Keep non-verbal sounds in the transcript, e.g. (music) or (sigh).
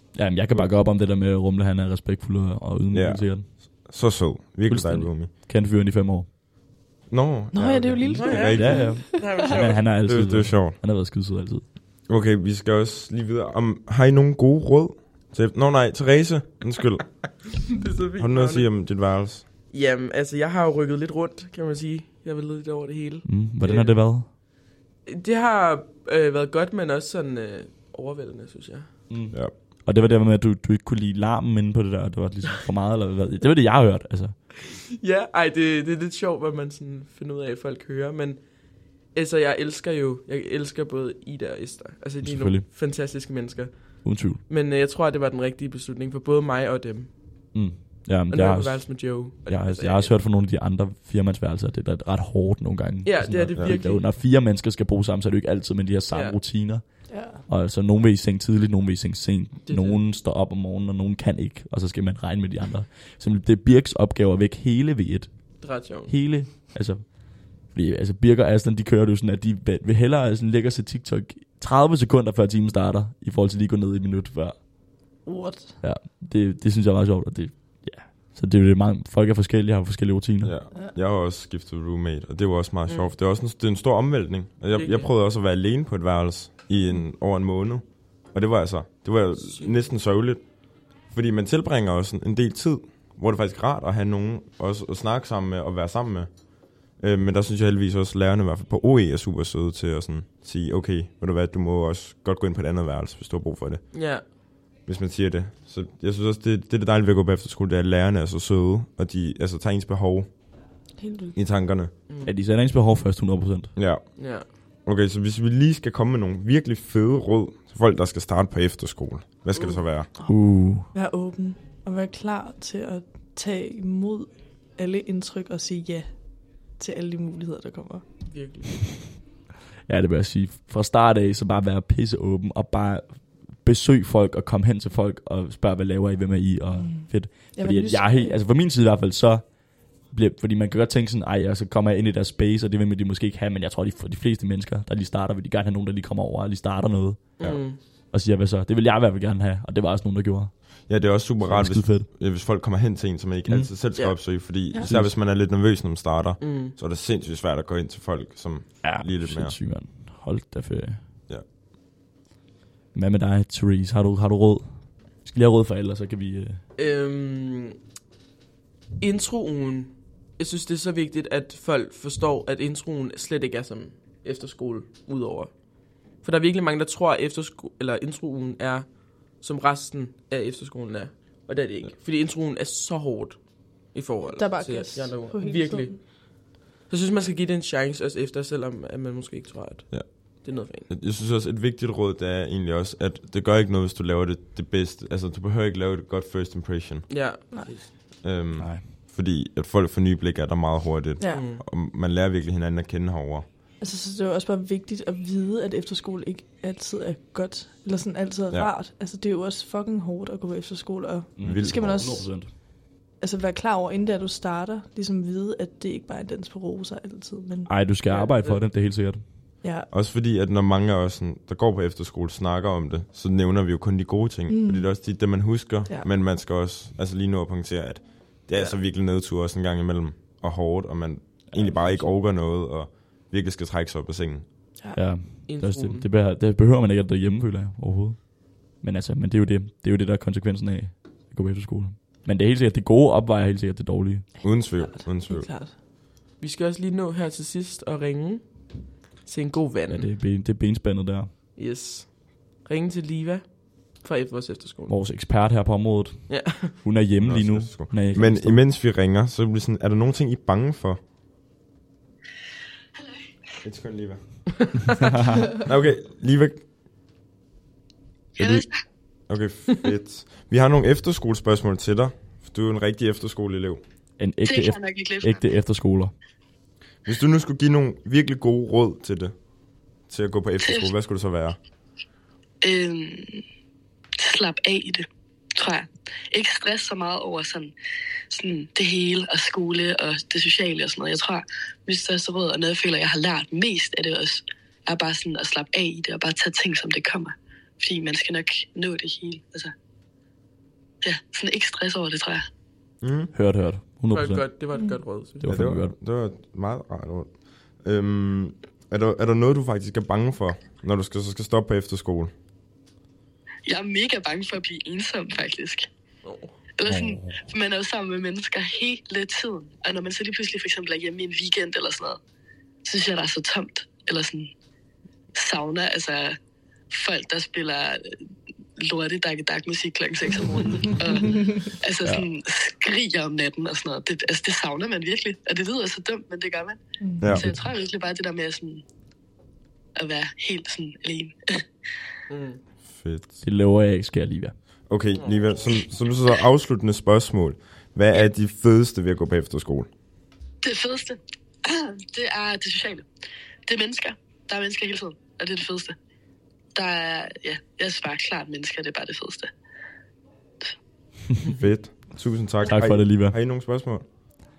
Jamen, jeg kan bakke op om det der med at Rumle, han er respektfuld og- og ydmyg. Ja. Yeah. Så sød. Virkelig dejlig Fuldstændig. roomie. Kendt fyren i fem år. Nå, Nå ja, det er jo lille. Nå Det ja. er rigtigt. Ja, ja. Han er, han er altid. Det, det er sjovt. Han har været skidesød altid. Okay, vi skal også lige videre. Om, har I nogle gode råd? Til, nå nej, Therese, undskyld. (laughs) det er så fint. Har du noget at sige om dit værelse? Jamen, altså, jeg har jo rykket lidt rundt, kan man sige. Jeg vil lidt over det hele. Mm. Hvordan Øh. har det været? Det har øh, været godt, men også sådan øh, overvældende, synes jeg. Mm. Ja. Og det var det med, at du, du ikke kunne lide larmen inde på det der, det var ligesom for meget, eller hvad? Det var det, jeg har hørt, altså. Ja, ej, det, det er lidt sjovt, hvad man sådan finder ud af, at folk hører, men altså, jeg elsker jo, jeg elsker både Ida og Esther. Altså, de er nogle Selvfølgelig. fantastiske mennesker. Uden tvivl. Men øh, jeg tror, at det var den rigtige beslutning for både mig og dem. Mm. Ja, Og men nu jeg, er jeg har på også, værelse med Joe. og jeg, har, altså, jeg har også hørt fra nogle af de andre firmandsværelser, at det er da ret hårdt nogle gange. Ja, Sådan det er at- det ja, virkelig. Der, når fire mennesker skal bo sammen, så er det jo ikke altid med de her samme Ja. rutiner. Ja. Og altså, nogen vil i seng tidligt, nogen vil i seng sent. det. Nogen står op om morgenen, og nogen kan ikke. Og så skal man regne med de andre. Så det er Birks opgave at vække hele V1. Det er ret sjovt. Hele, altså Fordi altså, Birger og Aslan, de kører det jo sådan, at de vil hellere sådan, lægge sig TikTok 30 sekunder før timen starter, i forhold til lige at gå ned i et minut før. What? Ja, det, det synes jeg er meget sjovt, og det, ja. Så det er jo det, mange, folk er forskellige, har forskellige rutiner. Ja. Ja. Jeg har også skiftet roommate, og det var også meget sjovt. Det er også en, det er en stor omvæltning. Og Jeg, jeg Virkelig. prøvede også at være alene på et værelse i en, over en måned. Og det var altså, det var næsten sørgeligt. Fordi man tilbringer også en, en del tid, hvor det faktisk er rart at have nogen også at snakke sammen med og være sammen med. Øh, men der synes jeg heldigvis også, at lærerne i hvert fald på OE er super søde til at sådan, sige, okay, ved du hvad, du må også godt gå ind på et andet værelse, hvis du har brug for det Ja. hvis man siger det. Så jeg synes også, det, det er det dejlige ved at gå på efterskole, det er, at lærerne er så søde, og de altså, tager ens behov Helt vildt. i tankerne. At de sætter ens behov først 100%. Ja, Ja. okay, så hvis vi lige skal komme med nogle virkelig fede råd til folk, der skal starte på efterskole, hvad skal det så være? Uh. Vær åben og vær klar til at tage imod alle indtryk og sige ja til alle de muligheder, der kommer. Virkelig. Ja, det vil jeg sige. Fra start af, så bare være pisseåben og bare besøg folk og komme hen til folk og spørge, hvad laver I, hvem er I og mm. fedt. Jeg fordi var at jeg er helt, nysgerrig. altså fra min side i hvert fald, så bliver, fordi man kan godt tænke sådan, ej, og så kommer jeg ind i deres space, og det vil de måske ikke have, men jeg tror, de, for de fleste mennesker, der lige starter, vil de gerne have nogen, der lige kommer over og lige starter noget, Ja. Mm. og siger, hvad så? Det vil jeg i hvert fald gerne have, og det var også nogen, der gjorde. Ja, det er også super rart, Skide hvis, fedt. øh, hvis folk kommer hen til en, som man ikke Mm. mm. altid selv skal Ja. opsøge, fordi Ja. især hvis man er lidt nervøs, når man starter, Mm. så er det sindssygt svært at gå ind til folk, som Ja, lige lidt mere. sindssygt, mand. Hold da ferie. Ja. Hvad med dig, Therese? Har du, har du råd? Vi skal lige have råd for ellers, så kan vi... Øh... Mm. Øhm, introen. Jeg synes, det er så vigtigt, at folk forstår, at introen slet ikke er som efterskole udover. For der er virkelig mange, der tror, at eftersko- eller introen er, som resten af efterskolen er. Og det er det ikke. Fordi introen er så hårdt i forhold Der er bare til gas de andre uger. på hele Virkelig. tiden. Så jeg synes, man skal give det en chance også efter, selvom at man måske ikke tror, at Ja. det er noget for en. Jeg- Jeg synes også, et vigtigt råd, det er egentlig også, at det gør ikke noget, hvis du laver det, det bedste. Altså, du behøver ikke lave et godt first impression. Ja. Øhm, Nej. fordi at folk får nye blik af dig meget hurtigt. Ja. Mm. Og man lærer virkelig hinanden at kende herover. Altså, så det er jo også bare vigtigt at vide, at efterskole ikke altid er godt, eller sådan altid er Ja. ja. rart. Altså, det er jo også fucking hårdt at gå på efterskole, og Vildt skal man hårdt. også altså, være klar over, inden da du starter, ligesom vide, at det ikke bare er en dans på roser altid, men Ej, du skal Ja, arbejde for det- det, det er helt sikkert. ja, Også fordi, at når mange af os, sådan, der går på efterskole, snakker om det, så nævner vi jo kun de gode ting. Mm. Fordi det er også tit det, man husker. Ja. Ja. Men man skal også altså lige nu at punktere, at det er ja. altså virkelig nedtur også en gang imellem. Og hårdt, og man ja, egentlig bare ikke overgår noget, og virkelig skal trække sig op af sengen. Ja, det, er også Introen. det, det, behøver, det behøver man ikke at derhjemme, føler jeg, overhovedet. Men altså, men det er jo det, det, er jo det der er konsekvensen af at gå på efterskole. Men det er helt sikkert, det gode opvejer helt sikkert det dårlige. Uden tvivl, uden tvivl. helt klart. Vi skal også lige nå her til sidst og ringe til en god ven. Ja, det, er ben, det er benspændet der. Yes. Ringe til Liva fra efter vores efterskole. Vores ekspert her på området, (laughs) Ja. hun er hjemme Nå, lige nu. så- Hun er ikke Men imens vi ringer, så bliver sådan, er der nogle ting, I er bange for? Et sekund, Liva. (laughs) Nå, okay, Liva. Er du... Okay, fedt. Vi har nogle efterskolespørgsmål til dig. for Du er jo en rigtig efterskoleelev. en ægte, Det kan jeg efter, nok ikke lidt. ægte efterskoler. Hvis du nu skulle give nogle virkelig gode råd til det, til at gå på efterskole, hvad skulle det så være? Øhm, slap af i det, tror jeg. Ikke stress så meget over sådan, sådan det hele og skole og det sociale og sådan noget. Jeg tror, mit største råd og noget, jeg føler, jeg har lært mest af det også, er bare sådan at slappe af i det og bare tage ting, som det kommer. Fordi man skal nok nå det hele. Altså, ja, sådan ikke stress over det, tror jeg. Mm. Hørt, hørt. 100%. det, var et godt, det var et godt råd, synes Det jeg. var Ja, det, fandme var, godt. det var et meget rart råd. Øhm, er, der, er der noget, du faktisk er bange for, når du skal, så skal stoppe på efterskole? Jeg er mega bange for at blive ensom, faktisk. Åh. Eller sådan, for Øhm, man er jo sammen med mennesker hele tiden. Og når man så lige pludselig for eksempel er hjemme i en weekend eller sådan noget, så synes jeg, der er så tomt. Eller sådan savner, altså folk, der spiller øh, lorte dak dak musik klokken 6 om morgenen. Og, altså sådan skriger om natten og sådan noget. Det, altså det savner man virkelig. Og det lyder så dumt, men det gør man. Ja. Så jeg tror virkelig bare det der med sådan, at være helt sådan alene. (laughs) Mm. Fedt. Det lover jeg ikke, skal jeg lige være. Okay, Liva, som, som du så afsluttende spørgsmål. Hvad er de fedeste ved at gå på efterskole? Det fedeste, (clears throat) det er det sociale. Det er mennesker. Der er mennesker hele tiden, og det er det fedeste. Der er, ja, jeg synes bare klart mennesker, det er bare det fedeste. Fedt. Tusind tak. Tak Har I- for det, Liva. Har I nogle spørgsmål?